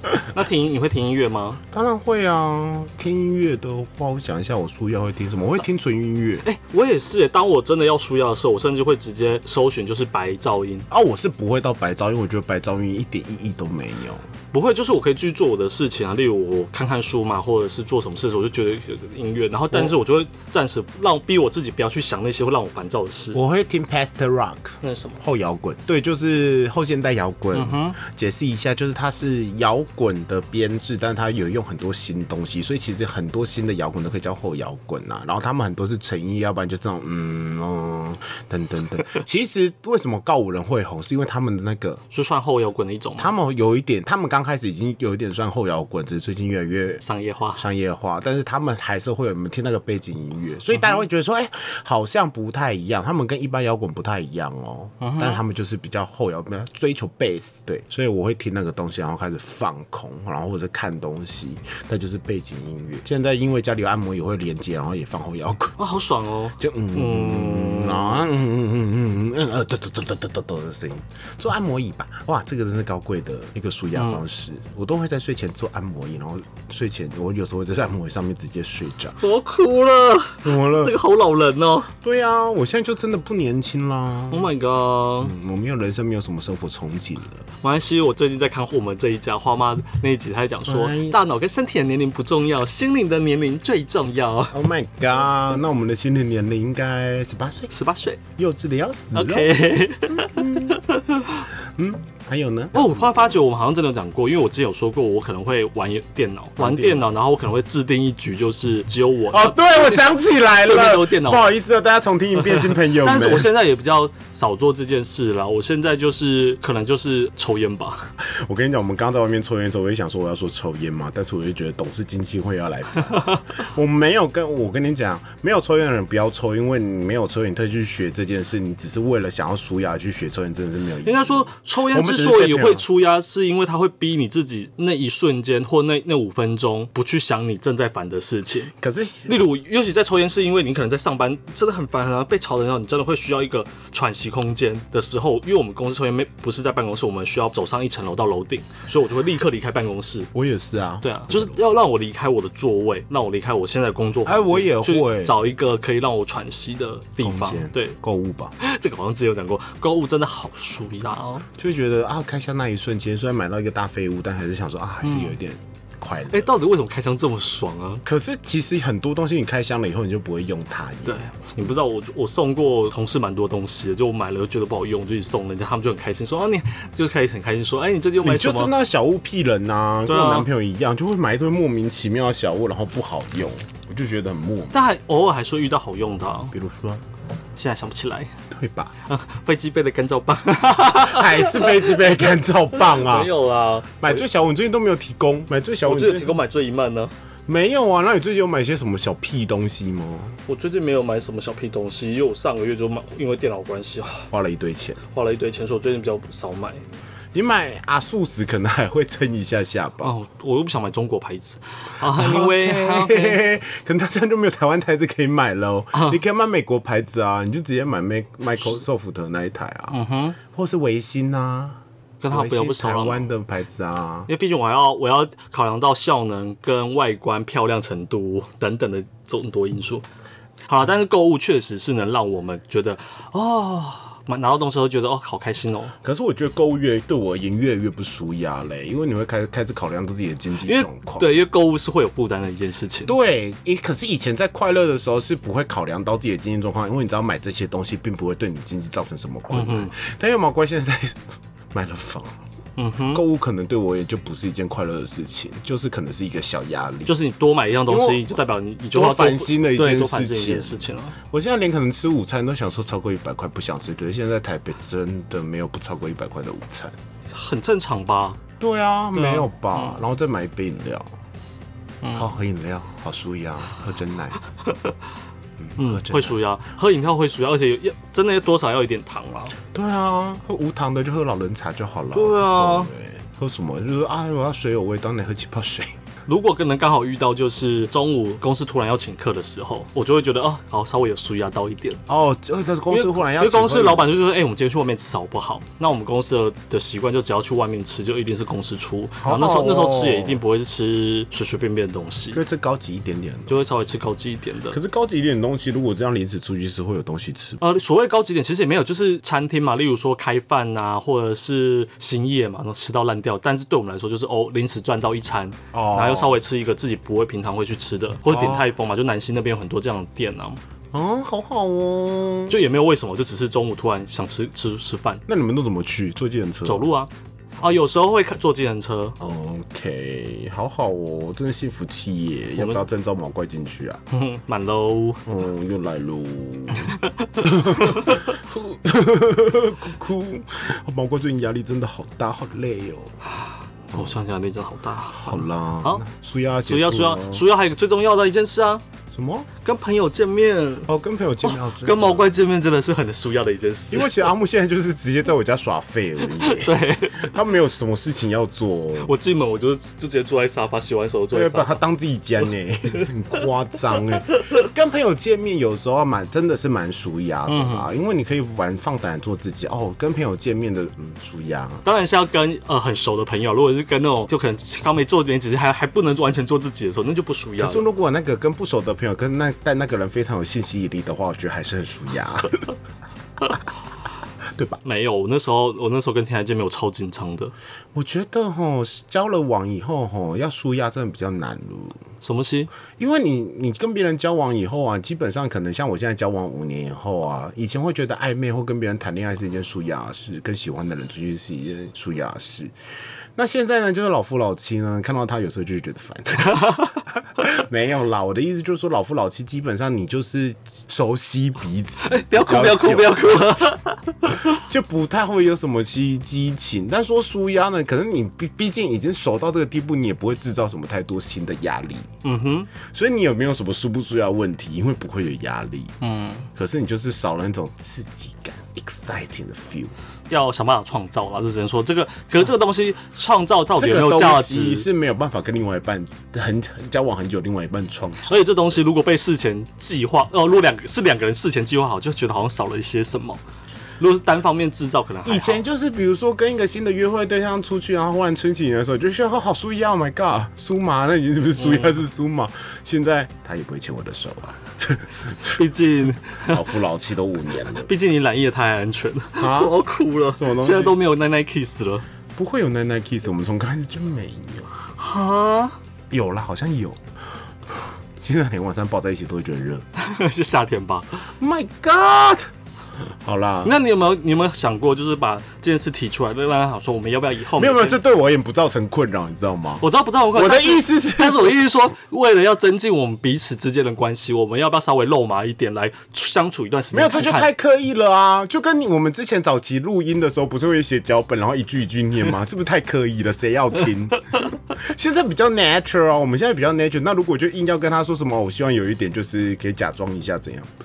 那听你会听音乐吗？当然会啊，听音乐的话，我想一下我书要会听什么，我会听纯音乐。哎、我也是耶。当我真的要舒压的时候，我甚至会直接搜寻就是白噪音，啊，我是不会到白噪音，我觉得白噪音一点意义都没有。不会就是我可以去做我的事情啊，例如我看看书嘛，或者是做什么事的时候，我就觉得有音乐，然后但是我就会暂时让逼我自己不要去想那些会让我烦躁的事。我会听 Past Rock。那是什么？后摇滚，对，就是后现代摇滚。解释一下，就是它是摇滚的编制，但它有用很多新东西，所以其实很多新的摇滚都可以叫后摇滚呐。然后他们很多是诚意，要不然就是那种嗯嗯等等等。其实为什么告五人会红，是因为他们的那个，是算后摇滚的一种吗？他们有一点，他们刚开始已经有一点算后摇滚，只是最近越来越商业化。商业化，但是他们还是会有你们听那个背景音乐，所以大家会觉得说，哎、好像不太一样，他们跟一般摇滚不太一样哦，但是他们就是比较后摇，比较追求 bass，对，所以我会听那个东西，然后开始放空，然后或者看东西，那就是背景音乐。现在因为家里有按摩也会连接，然后也放后摇滚，哇、好爽哦！就嗯，然后嗯嗯嗯嗯嗯嗯呃，嘟嘟嘟嘟嘟嘟嘟的声音，做按摩椅吧，哇，这个真是高贵的一个舒压方式。我都会在睡前做按摩椅，然后睡前我有时候会在按摩椅上面直接睡着。我哭了，怎么了这个好老人哦对啊，我现在就真的不年轻啦。 ！Oh my god！嗯我没有人生，没有什么生活憧憬了。马来西亚，我最近在看我们这一家花妈那一集，他在讲说哎，大脑跟身体的年龄不重要，心灵的年龄最重要。 Oh my god！那我们的心理年龄应该十八岁，十八岁幼稚的要死了。 ，OK。还有呢？哦，我突然发觉我们好像真的有讲过，因为我之前有说过，我可能会玩电脑，玩电脑，然后我可能会制定一局，就是只有我。哦，对，我想起来 对面了都有，电脑不好意思哦，大家重听一遍，新朋 友们。但是我现在也比较少做这件事了，我现在就是可能就是抽烟 吧。我跟你讲，我们刚在外面抽烟的时候，我也想说我要说抽烟嘛，但是我就觉得董事基金会要来烦。 我没有跟我跟你讲，没有抽烟的人不要抽，因为你没有抽烟，你特意去学这件事，你只是为了想要舒雅去学抽烟，真的是没有意义应。该说，抽烟之所以会出压，是因为它会逼你自己那一瞬间或那那五分钟不去想你正在烦的事情。可是例如，尤其在抽烟，是因为你可能在上班真的很烦，然后被吵的时候，你真的会需要一个喘息空间的时候。因为我们公司抽烟没不是在办公室，我们需要走上一层楼到楼顶，所以我就会立刻离开办公室。我也是啊，对啊，就是要让我离开我的座位，让我离开我现在的工作环境，哎我也会去找一个可以让我喘息的地方。对， 购物吧，这个好像之前有讲过，购物真的好舒压哦。就会觉得啊，开箱那一瞬间，虽然买到一个大废物，但还是想说啊，还是有嗯一点快乐。哎、到底为什么开箱这么爽啊？可是其实很多东西你开箱了以后，你就不会用它耶。对，你不知道我我送过同事蛮多东西的，就我买了又觉得不好用，我就去送人家，他们就很开心说啊你就是可以很开心说哎、你最近又买你什就是么？那小物屁人呐、跟啊我男朋友一样，就会买一堆莫名其妙的小物，然后不好用，我就觉得很 莫名。但还偶尔还说遇到好用的啊、比如说，现在想不起来。 对吧？啊，飞机杯的干燥棒还是飞机杯干燥棒啊 没？有啦，买最小我你最近都没有提供，买最小我我你只最有提近供买最一曼呢、没有啊，那你最近有买些什么小屁东西吗？我最近没有买什么小屁东西，因为我上个月就买，因为电脑关系啊，花了一堆钱，花了一堆钱，所以我最近比较少买。你买阿素食可能还会撑一下下吧。哦，我又不想买中国牌 子啊，因为嘿嘿嘿 可能他这样就没有台湾牌子可以买 喽。啊你可以买美国牌子啊，你就直接买 Mac Microsoft 的那一台啊，嗯哼，或是维新啊，跟他维不要新不熟台了嘛，湾的牌子啊。因为毕竟我还要我要考量到效能跟外观漂亮程度等等的众多因素。好啦，但是购物确实是能让我们觉得哦，买拿到东西后觉得哦好开心哦，可是我觉得购物越对我而言越来越不舒压嘞，因为你会开开始考量自己的经济因为状况。对，因为购物是会有负担的一件事情。对，诶，可是以前在快乐的时候是不会考量到自己的经济状况，因为你知道买这些东西并不会对你经济造成什么困嗯难。但因为毛怪现在 买了房，嗯哼，购物可能对我也就不是一件快乐的事情，就是可能是一个小压力。就是你多买一样东因为西，我就代表你你就多要烦心的一对件多烦事心的一情件事情了。我现在连可能吃午餐都想说超过一百块不想吃，可是现在台北真的没有不超过一百块的午餐。很正常吧？对啊，没有吧？然后再买一杯饮料，好喝饮料，好舒压，喝真 奶，嗯，喝真会奶舒压，喝饮料会舒压，而且要真的要多少要一点糖啦。对啊，喝无糖的就喝老人茶就好了。对啊不懂欸，喝什么就是啊，我要水有味道，那你喝气泡水。如果跟能刚好遇到就是中午公司突然要请客的时候，我就会觉得哦，好稍微有舒压到一点。 哦，这个公因司为忽然要因为请公司客老板就说：“哎、我们今天去外面吃好不好？”那我们公司的的习惯就只要去外面吃，就一定是公司出。然后那时好候、好哦那时候吃也一定不会是吃随随便便的东西因，为这高级一点点的。就会稍微吃高级一点的可。是高级一点的东西，如果这样临时出去吃，会有东西吃吗。呃，所谓高级点其实也没有，就是餐厅嘛，例如说开饭啊，或者是兴业嘛，然后吃到烂掉。但是对我们来说，就是哦，临时赚到一餐，哦然后又稍微吃一个自己不会平常会去吃的，或者鼎泰丰嘛，就南溪那边有很多这样的店啊，哦，好好哦。就也没有为什么，就只是中午突然想吃吃吃饭，那你们都怎么去？坐计程车？走。路啊，啊，有时候会开坐计程车， OK，好好哦，真的幸福企业。要不要征召毛怪进去啊？哼哼，满喽。嗯，又来喽， 哭哭，毛怪最近压力真的好大，好累哦。我想想，力真的好大。好啦，好舒压结主要束主了要主要还有一个最重要的一件事啊，什么？跟朋友见面，哦， 跟朋友见面要真的跟毛，怪见面真的是很需要的一件事因。为其实阿木现在就是直接在我家耍废而已， 对，他没有什么事情要做，我进门我就就直接坐在沙发，洗完手坐对，在把沙他发。当自己家 呢，很夸张哎。跟朋友见面有时候啊蛮真的是蛮舒压的啦，因为你可以玩放胆做自己哦。跟朋友见面的嗯舒压，当然是要跟呃很熟的朋友，如果是跟那种就可能刚没做点，只是还还不能完全做自己的时候，那就不属于可啊。是如果那个跟不熟的朋友跟那但那个人非常有信息引力的话，我觉得还是很舒压，对吧？没有，我那时候我那时候跟天台见面，我超紧张的。 我觉得吼，交了网以后吼，要舒压真的比较难了。什么西？因为你你跟别人交往以后啊，基本上可能像我现在交往五年以后啊，以前会觉得暧昧或跟别人谈恋爱是一件舒压的事，跟喜欢的人出去是一件舒压的事。那现在呢，就是老夫老妻呢，看到他有时候就会觉得烦。 没有啦，我的意思就是说，老夫老妻基本上你就是熟悉彼此， 不要哭，不要哭，不要哭！ 就不太会有什么激激情。但说舒压呢，可能你毕毕竟已经熟到这个地步，你也不会制造什么太多新的压力。嗯哼，所以你有没有什么舒不舒压问题？因为不会有压力。嗯，可是你就是少了那种刺激感，exciting 的 feel。要想办法创造啦，这只能说这个，可是这个东西创造到底这有个没有东价值西是没有办法跟另外一半很很交往很久，另外一半创造。而且这东西如果被事前计划，哦，如果两个是两个人事前计划好，就觉得好像少了一些什么。如果是单方面制造，可能还哎好以前就是比如说跟一个新的约会对象出去，然后忽然春起你的时候，你就觉得好好舒压，Oh my god，苏麻，那你是不是舒嗯压是苏麻？现在他也不会牵我的手啊。 毕竟，老夫老妻都五年了毕竟你染夜太安全 了，啊我要哭了，么东西现在都没有奶奶 kiss 了不会有奶奶 kiss，我们从刚开始就没有， 啊，有啦，好像有。现在连晚上抱在一起都会觉得热。是夏天吧？ My God，好啦，那你有没有你有没有想过，就是把这件事提出来，让大家想说，我们要不要以后没有没有，每这天对我而言不造成困扰，你知道吗？我知道不知道我的但是意思是但是我的意思是说，为了要增进我们彼此之间的关系，我们要不要稍微肉麻一点来相处一段时间？没有，这就看太看刻意了啊！就跟你我们之前早期录音的时候，不是会写脚本，然后一句一句念 吗？这不是太刻意了，谁要听？ 现在比较 natural 啊，我们现在比较 natural。那如果就硬要跟他说什么，我希望有一点就是可以假装一下怎样，